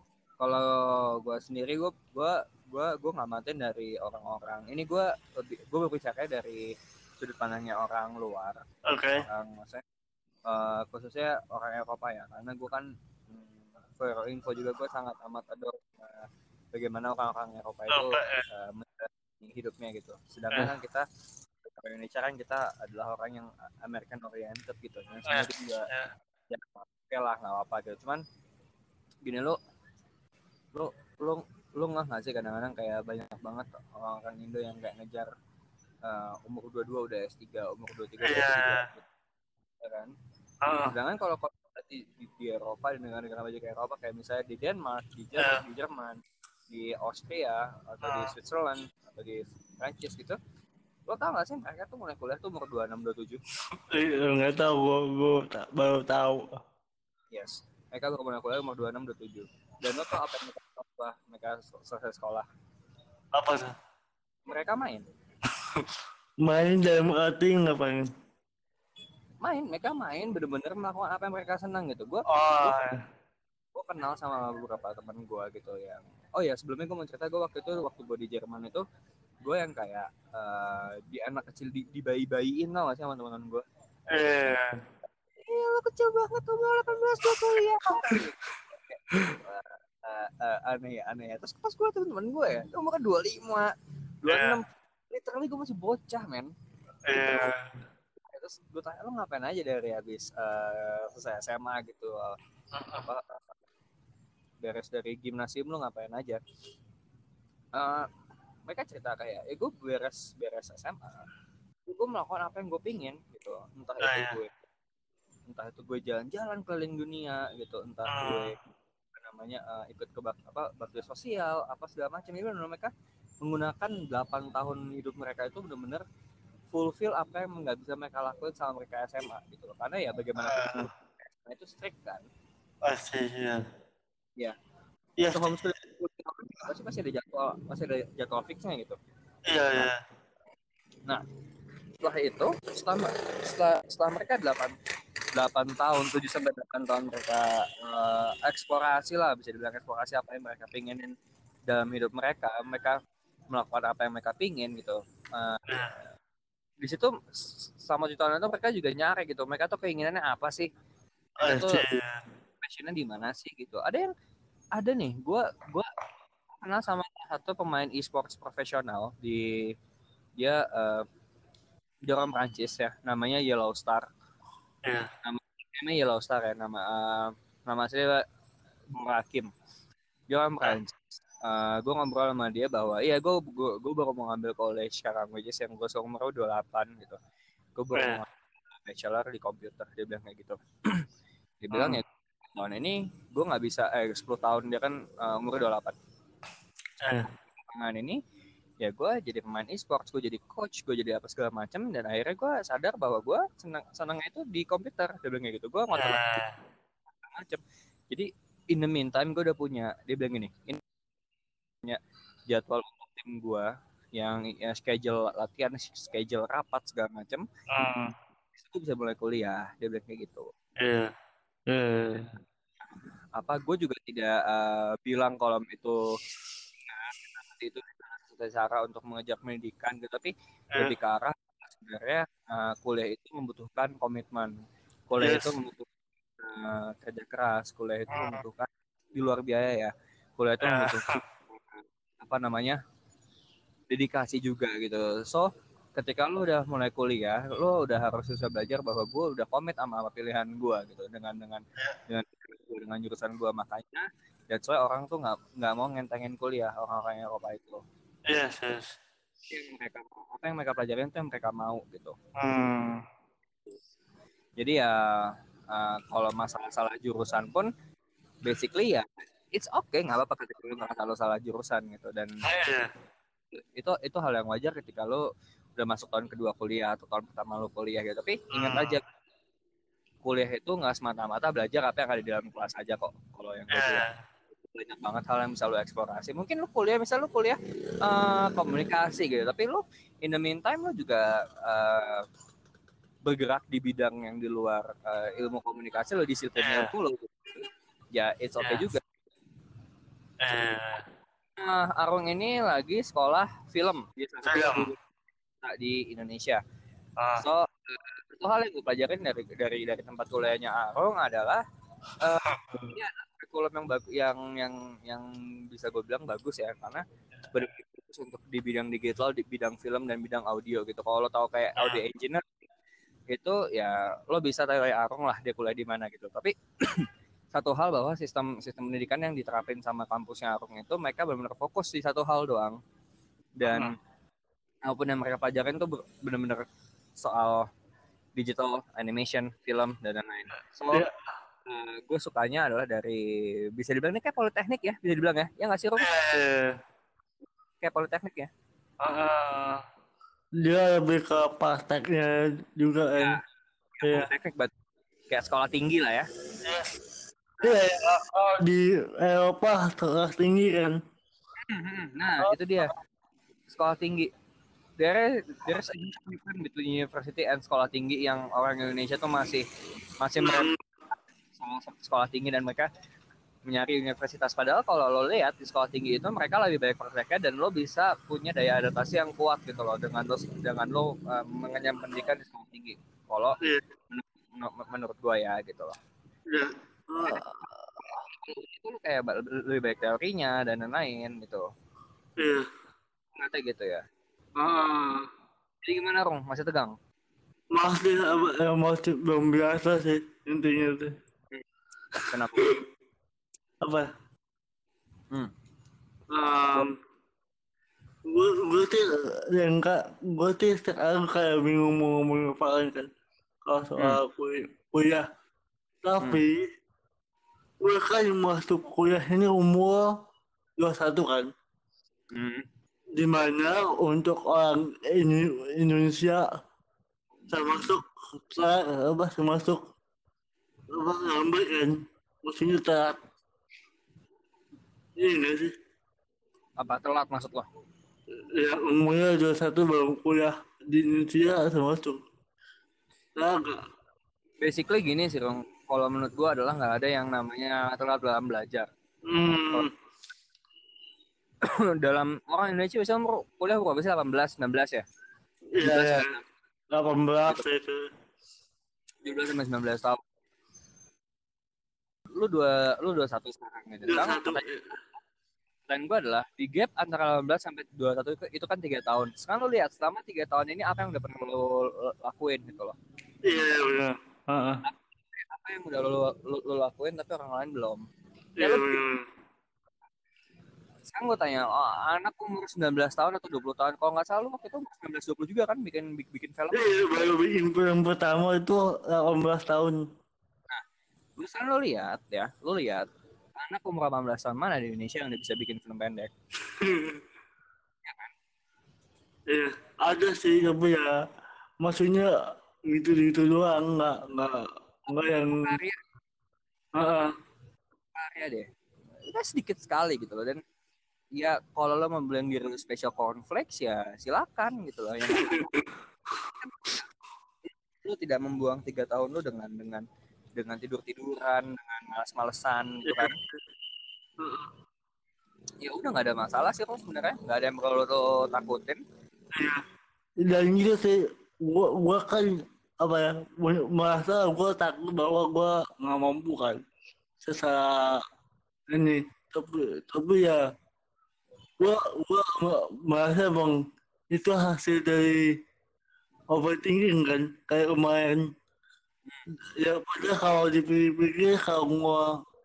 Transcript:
Kalau gue sendiri gue gue gue gue ngamatin dari orang-orang. Ini gue lebih gue berbicara dari sudut pandangnya orang luar, oke orang maksudnya eh, khususnya orang Eropa ya. Karena gue kan hmm, for your info juga gue sangat amat adore eh, bagaimana orang-orang Eropa itu eh, menjalani hidupnya gitu. Sedangkan kan kita orang Indonesia kan kita adalah orang yang American oriented gitu. Sebenarnya itu juga eh. ya oke lah nggak apa-apa gitu cuman gini lo lo lo lo nggak nggak sih kadang-kadang kayak banyak banget orang-orang Indo yang kayak ngejar eh, umur 22 udah S3 umur 23 udah Iya. S3 gitu. ya kan Ah, sedangkan kalau kalau di, di, di Eropa di negara-negara maju kayak Eropa kayak misalnya di Denmark di Jerman, di Jerman di Austria atau di Ah. Switzerland atau di Prancis gitu lo tau gak sih mereka tuh mulai kuliah tuh umur 26 27 iya, nggak tahu gue gue ta- baru tahu Yes. Mereka baru mulai kuliah umur 26, 27. Dan lo tau apa yang mereka lakukan setelah mereka selesai sekolah? apa tuh Mereka main. Main dalam arti ngapain Main, mereka main bener-bener melakukan apa yang mereka senang gitu. Gue oh gue kenal sama beberapa teman gue gitu yang oh ya sebelumnya gue mau cerita gue waktu itu waktu gue di Jerman itu gue yang kayak uh, di anak kecil di, dibayi-bayiin tau gak sih sama teman-teman gue Iya. Iya lo kecil banget umur 18 gue kuliah. Uh, uh, aneh ya aneh ya. Terus pas gue teman-teman gue ya umur kan 25 26 literally gue masih bocah men Iya. terus gue tanya lo ngapain aja dari habis uh, selesai SMA gitu apa beres dari gimnasium lo ngapain aja uh, mereka cerita kayak eh gue beres beres SMA gue melakukan apa yang gue pingin gitu entah Ah, itu ya. gue entah itu gue jalan-jalan keliling dunia gitu entah Ah. gue namanya uh, ikut ke bak apa bakti sosial apa segala macam itu benar mereka menggunakan 8 tahun hidup mereka itu benar-benar fulfill apa yang nggak bisa mereka lakuin sama mereka SMA gitu loh karena ya bagaimana Ah. nah, itu strict kan Pasti iya. Iya. Iya. Untuk homeschooling pasti masih ada jadwal masih ada jadwal fixnya gitu Iya, iya. setelah itu setelah setelah, setelah mereka 8 8 tahun 7 sampai 8 tahun mereka eh, eksplorasi lah bisa dibilang eksplorasi apa yang mereka pinginin dalam hidup mereka mereka melakukan apa yang mereka pingin gitu Iya. di situ sama jutaan itu mereka juga nyari gitu mereka tuh keinginannya apa sih Mereka tuh Pasti. passionnya di mana sih gitu ada yang ada nih gue gua kenal sama satu pemain e-sports profesional di dia eh, dia orang Prancis ya namanya Yellow Star Iya. namanya Yellow Star ya nama eh, nama saya Bung Hakim dia orang Prancis Eh, gue ngobrol sama dia bahwa iya gue gue baru mau ngambil college sekarang which is yang gue seumur 28 gitu gue baru Eh. mau bachelor di komputer dia bilang kayak gitu dia bilang Hmm. ya tahun ini gue nggak bisa eh 10 tahun dia kan uh, umur 28 Eh. tangan ini ya gue jadi pemain e-sports gue jadi coach gue jadi apa segala macam dan akhirnya gue sadar bahwa gue senang senangnya itu di komputer dia bilang kayak gitu gue ngotot Eh. macam jadi in the meantime gue udah punya dia bilang gini ini punya jadwal untuk tim gue yang ya, schedule latihan schedule rapat segala macam Hmm. itu bisa mulai kuliah dia bilang kayak gitu Iya. Iya. apa gue juga tidak eh, bilang kalau itu nah, itu satu cara untuk mengejar pendidikan gitu. Tapi Eh. lebih ke arah sebenarnya eh, kuliah itu membutuhkan komitmen. Kuliah Yes. itu membutuhkan eh, kerja keras. Kuliah itu Hmm. membutuhkan di luar biaya ya. Kuliah itu membutuhkan apa namanya dedikasi juga gitu. So ketika lu udah mulai kuliah lu udah harus bisa belajar bahwa gue udah komit sama, sama pilihan gue gitu. Dengan dengan dengan dengan jurusan gue makanya that's why orang tuh nggak nggak mau ngentengin kuliah orang-orang Eropa itu Yes, yes. yang mereka apa yang mereka pelajarin itu yang mereka mau gitu Hmm. jadi ya uh, kalau masalah-salah jurusan pun basically ya it's okay nggak apa-apa ketika lu ngerasa lu salah jurusan gitu dan Iya. itu itu hal yang wajar ketika lu udah masuk tahun kedua kuliah atau tahun pertama lu kuliah gitu tapi ingat Hmm. aja kuliah itu nggak semata-mata belajar apa yang ada di dalam kelas aja kok kalau yang gue Iya. bilang banyak banget hal yang bisa lu eksplorasi mungkin lu kuliah misal lu kuliah eh, komunikasi gitu tapi lu in the meantime lu juga eh, bergerak di bidang yang di luar eh, ilmu komunikasi lo disiplin Iya. ilmu lo ya it's okay Iya. juga Iya. Nah, Arung ini lagi sekolah film di Film. universitas di Indonesia. Ah. So, satu hal yang gue pelajarin dari dari dari tempat kuliahnya Arung adalah eh ini ada kurikulum yang bagus yang yang yang bisa gue bilang bagus ya karena benar-benar fokus untuk di bidang digital, di bidang film dan bidang audio gitu. Kalau lo tahu kayak audio engineer itu ya lo bisa tahu kayak Arung lah dia kuliah di mana gitu. Tapi satu hal bahwa sistem sistem pendidikan yang diterapin sama kampusnya Arung itu mereka benar-benar fokus di satu hal doang. Dan apa pun yang mereka pelajarin tuh benar-benar soal digital animation film dan lain-lain. So Iya. gue sukanya adalah dari bisa dibilang ini kayak politeknik ya bisa dibilang ya ya nggak sih Rum? Iya. kayak politeknik ya Ah. Dia lebih ke prakteknya juga kan. Iya. politeknik but kayak sekolah tinggi lah ya Iya, ya, kalau di Eropa kelas tinggi kan. nah itu dia sekolah tinggi there there is a huge difference between university and sekolah tinggi yang orang Indonesia tuh masih masih merem sekolah tinggi dan mereka mencari universitas. Padahal kalau lo lihat di sekolah tinggi itu mereka lebih banyak prakteknya dan lo bisa punya daya adaptasi yang kuat gitu loh dengan lo dengan lo uh, mengenyam pendidikan di sekolah tinggi. Kalau Iya. menurut, menurut gua ya gitu loh. Ya. Ah, itu kayak lebih baik teorinya dan lain-lain gitu. Iya. ternyata gitu ya. Ah, jadi gimana Rong masih tegang? Masih apa ya masih belum biasa sih intinya tuh. Kenapa Apa? hmm. Um, gue gue sih yang kak gue sih sekarang kayak bingung mau ngomong apa kan kalau soal kuliah, kuliah. tapi gue kan masuk kuliah ini umur 21 kan Hmm. di mana untuk orang ini Indonesia termasuk saya apa termasuk apa lambat kan? Maksudnya telat ini enggak sih? Apa telat maksud lo? Ya umurnya 21 baru kuliah di Indonesia termasuk nah enggak basically gini sih Rong kalau menurut gua adalah nggak ada yang namanya telat dalam belajar. Hmm, dalam orang Indonesia biasanya umur kuliah berapa sih? 18 19 ya? Ya, ya 18 itu. 17 sampai 19 tahun lu dua lu dua satu sekarang gitu. Sekarang 21 dan gue adalah di gap antara 18 sampai 21 itu, itu kan tiga tahun. Sekarang lu lihat selama tiga tahun ini apa yang udah pernah lu lakuin gitu loh? Iya benar Heeh. apa yang udah lu, lu, lu lakuin tapi orang lain belum? Iya benar sekarang gue tanya oh, anak umur 19 tahun atau 20 tahun? Kalau nggak salah lu waktu itu umur 19 20 juga kan bikin bikin film. Iya, baru bikin film pertama itu 18 tahun. Kan lo lihat ya, lo lihat anak umur 18 tahun mana di Indonesia yang udah bisa bikin film pendek? Iya, ada sih tapi ya maksudnya gitu-gitu doang, nggak nggak nggak yang Karya, karya deh. Itu sedikit sekali gitu loh dan ya kalau lo mau bilang diri lo special cornflakes ya silakan gitu loh. Yang lo tidak membuang tiga tahun lo dengan dengan dengan tidur tiduran, dengan malas-malesan gitu kan. Ya udah nggak ada masalah sih kok sebenarnya, nggak ada yang perlu lo takutin. Dan gitu sih, gua gua kan apa ya merasa gua takut bahwa gua nggak mampu kan secara ini tapi tapi ya gua gua merasa bang itu hasil dari overthinking kan kayak kemarin ya padahal kalau dipikir-pikir kalau gua